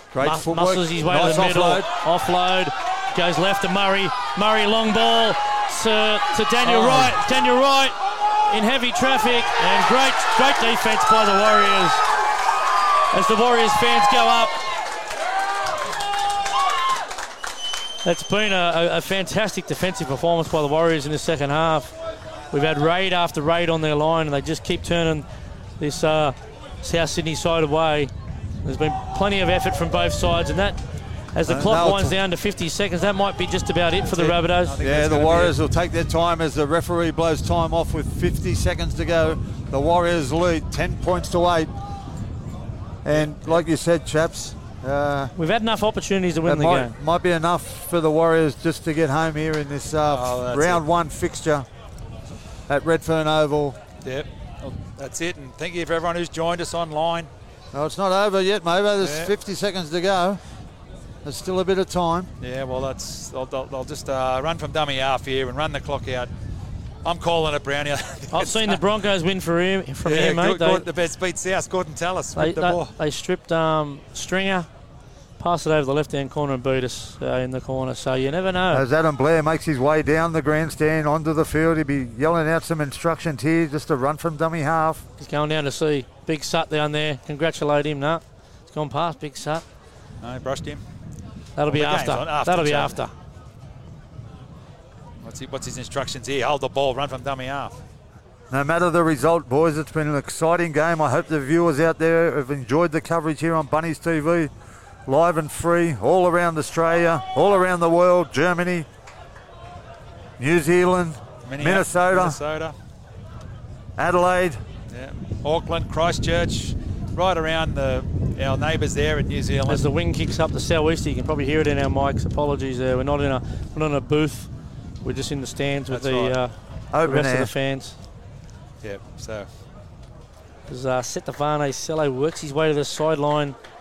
Great mu- muscles his way nice to the middle. offload. Offload. Goes left to Murray. Murray long ball to, to Daniel Oh. Wright. Daniel Wright in heavy traffic and great great defence by the Warriors. As the Warriors fans go up. It's been a, a, a fantastic defensive performance by the Warriors in the second half. We've had raid after raid on their line, and they just keep turning this uh, South Sydney side away. There's been plenty of effort from both sides, and that, as the Uh, clock winds it's- down to 50 seconds, that might be just about it for the it. Rabbitohs. Yeah, the Warriors will take their time as the referee blows time off with 50 seconds to go. The Warriors lead 10 points to 8. And like you said, chaps, uh, We've had enough opportunities to win the might, game. might be enough for the Warriors just to get home here in this uh, Oh, round it. one fixture at Redfern Oval. Yep. Well, that's it. And thank you for everyone who's joined us online. No, it's not over yet, Mavo. There's Yeah. 50 seconds to go. There's still a bit of time. Yeah, well, that's they'll, they'll, they'll just uh, run from dummy half here and run the clock out. I'm calling it, Brownie. I've seen the Broncos win for him, from yeah, here, mate. Gord- They, Gord- the best beat South. Gordon Tallis they, with the they- ball. they stripped um, Stringer, passed it over the left-hand corner and beat us uh, in the corner. So you never know. As Adam Blair makes his way down the grandstand onto the field, he'll be yelling out some instructions here just to run from dummy half. He's going down to see Big Sut down there. Congratulate him. No, it's gone past Big Sut. No, brushed him. That'll be after. after, That'll be after. What's, he, what's his instructions here? Hold the ball, run from dummy half. No matter the result, boys, it's been an exciting game. I hope the viewers out there have enjoyed the coverage here on Bunnies TV, live and free, all around Australia, all around the world, Germany, New Zealand, Minnesota, Minnesota. Adelaide. Yeah. Auckland, Christchurch, right around the, our neighbours there in New Zealand. As the wind kicks up the southeast, you can probably hear it in our mics. Apologies there. We're not in a we're not in a booth. We're just in the stands with That's the, right. uh, the Open rest of the fans. yeah, so As uh, Setafane Sele works his way to the sideline,